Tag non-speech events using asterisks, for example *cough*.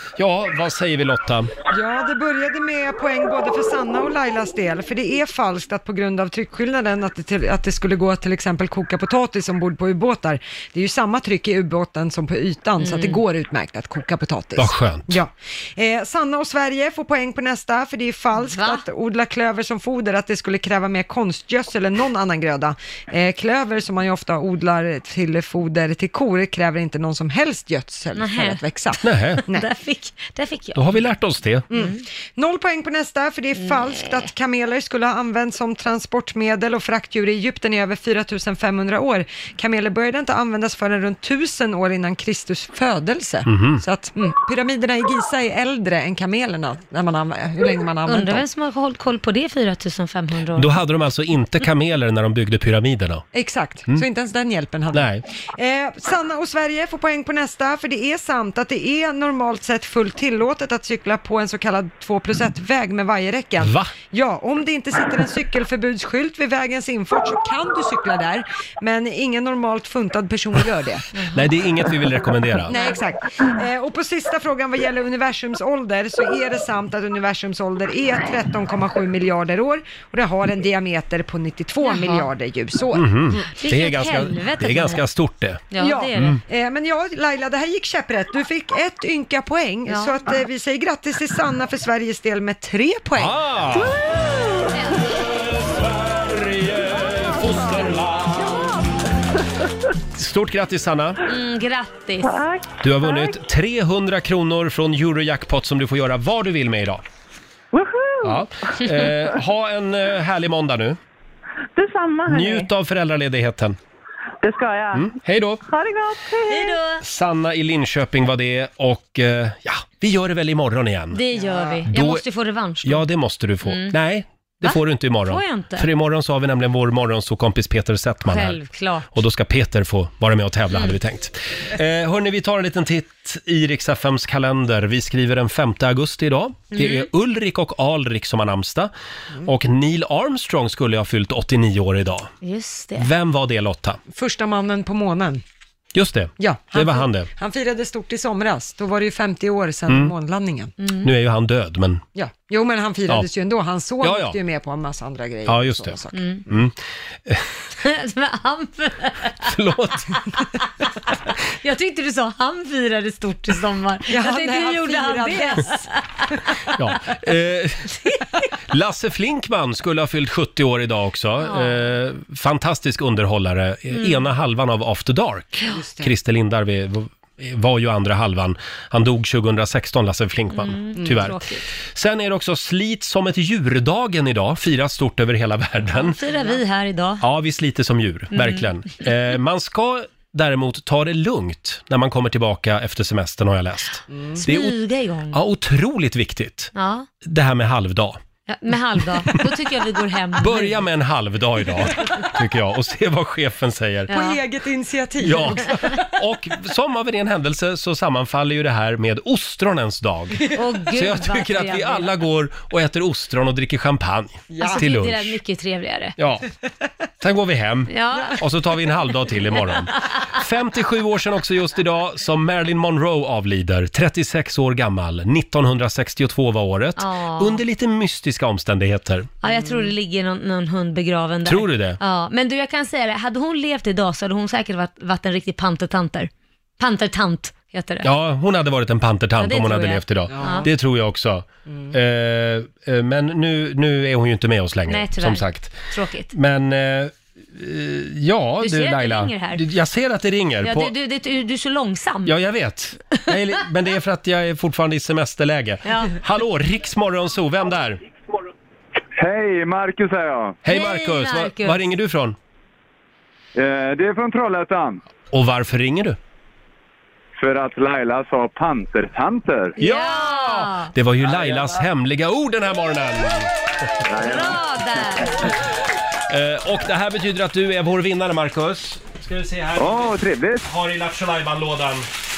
Ja, vad säger vi Lotta? Ja, det började med poäng både för Sanna och Lailas del, för det är falskt att på grund av tryckskillnaden att det, till, att det skulle gå att till exempel koka potatis ombord på ubåtar. Det är ju samma tryck i ubåten som på ytan, så att det går utmärkt att koka potatis. Vad skönt. Ja. Eh, Sanna och Sverige får poäng på nästa, för det är falskt att odla klöver som foder, att det skulle kräva mer konstgödsel än någon annan gröda. Eh, klöver som man ju ofta odlar till foder till kor kräver inte någon som helst gödsel Nähä. för att växa. Nähä. Där, fick, där fick jag. Då har vi lärt oss det. Mm. Noll poäng på nästa, för det är falskt att kameler skulle ha använts som transportmedel och fraktdjur i Egypten i över 4500 år. Kameler började inte användas förrän runt 1000 år innan Kristus födelse. Mhm. Så att mm, pyramiderna i Giza är äldre än kamelerna, när man anv- hur länge man har använt Undrar dem. vem som har hållit koll på det 4500 år. Då hade de alltså inte kameler när de byggde pyramiderna. Exakt, Mm. så inte ens den hjälpen hade Nej. Eh, Sanna och Sverige får poäng på nästa, för det är sant att det är normalt sett fullt tillåtet att cykla på en så kallad 2 plus 1-väg med vajerräcken. Va? Ja, om det inte sitter en cykelförbudsskylt vid vägens infart så kan du cykla där, men ingen normalt funtad person *laughs* gör det. Nej, det är inget vi vill rekommendera. Nej, exakt. Eh, och på sista frågan vad gäller universums ålder så är det sant att universums ålder är 13,7 miljarder år och det har en diameter på 92 miljarder ljusår. Mhm. Det, är Vilket ganska, helvete det är det ganska Mm. är. stort det. Ja, det är det. Eh, Men ja, Laila, det här gick käpprätt. Du fick ett ynka poäng, Ja. så att eh, vi säger grattis till Sanna för Sveriges del med tre poäng. Ah! Stort grattis Sanna! Mm, grattis. Du har vunnit 300 kronor från Eurojackpot som du får göra vad du vill med idag. Ja. Eh, ha en eh, härlig måndag nu. Detsamma hörni. Njut av föräldraledigheten. Det ska jag. Mm. Hej då! Ha det gott. Hej då. Sanna i Linköping var det och eh, ja, vi gör det väl imorgon igen. Det gör vi. Då- Jag måste ju få revansch. Ja, det måste du få. Mm. Nej, det Va? får du inte imorgon. Får jag inte? För imorgon så har vi nämligen vår morgonsåkompis Peter Settman här. Självklart. Och då ska Peter få vara med och tävla, hade vi tänkt. Eh, hörni, vi tar en liten titt i Riks-FMs kalender. Vi skriver den 5 augusti idag. Det är Mm. Ulrik och Alrik som har namnsdag. Och Neil Armstrong skulle ha fyllt 89 år idag. Just det. *laughs* Vem var det Lotta? Första mannen på månen. Just det, Ja, det var han det. Han firade stort i somras. Då var det ju 50 år sedan Mm. månlandningen. Nu är ju han död, men Ja. Jo, men han firades Ja. ju ändå. Hans son Ja, ja. åkte ju med på en massa andra grejer. Ja, just och sådana det. saker. Mm. Men han... Förlåt. Jag tyckte du sa han firade stort i sommar. Ja, jag tänkte nej, hur han gjorde han det? firades. Ja. Eh, Lasse Flinkman skulle ha fyllt 70 år idag också. Ja. Eh, fantastisk underhållare. Eh, Mm. Ena halvan av After Dark. Just det. Christer Lindarw är- var ju andra halvan. Han dog 2016, Lasse Flinkman, Mm, tyvärr. tråkigt. Sen är det också Slit som ett djurdagen idag, firas stort över hela världen. Firar vi här idag. Ja, vi sliter som djur, Mm. verkligen. Eh, man ska däremot ta det lugnt när man kommer tillbaka efter semestern har jag läst. Mm. Det är o- Smyga igång. Ja, otroligt viktigt. Ja. Det här med halvdag. Ja, med halvdag. Då tycker jag vi går hem. Börja med en halvdag *laughs* idag, tycker jag, och se vad chefen säger. *laughs* På eget initiativ. Ja, och som av en ren händelse så sammanfaller ju det här med ostronens dag. *laughs* Åh, gud, så jag vad tycker att vi trevligt. alla går och äter ostron och dricker champagne Alltså, till Det där är lunch. mycket trevligare. Ja. Sen går vi hem Ja. och så tar vi en halvdag till imorgon. 57 år sedan också just idag som Marilyn Monroe avlider, 36 år gammal. 1962 var året, Ja. under lite mystiska omständigheter. Ja, jag tror det ligger någon, någon hund begraven där. Tror du det? Ja, men du jag kan säga det, hade hon levt idag så hade hon säkert varit, varit en riktig pantertanter. Pantertant heter det. Ja, hon hade varit en Ja, pantertant det om hon tror hade jag. levt idag. Ja. Mm. Det tror jag också. Eh, eh, men nu, nu är hon ju inte med oss längre, Nej, tyvärr. som sagt. Tråkigt. Men eh, eh, ja, Du du, ser att det Laila. ringer här. Du- Jag ser att det ringer. Ja, på... du, du, du, du är så långsam. Ja, jag vet. Jag är li- men det är för att jag är fortfarande i semesterläge. Ja. Hallå, Riksmorgonzoo, vem där? Hej, Marcus här jag. Hej Marcus, var, var ringer du ifrån? Eh, det är från Trollhättan. Och varför ringer du? För att Laila sa pantertanter. Ja! Det var ju Lailas hemliga ord den här morgonen. Bra där! Eh, och det här betyder att du är vår vinnare, Marcus. Ska vi se här. Åh, trevligt. Har i Lattjo-lådan.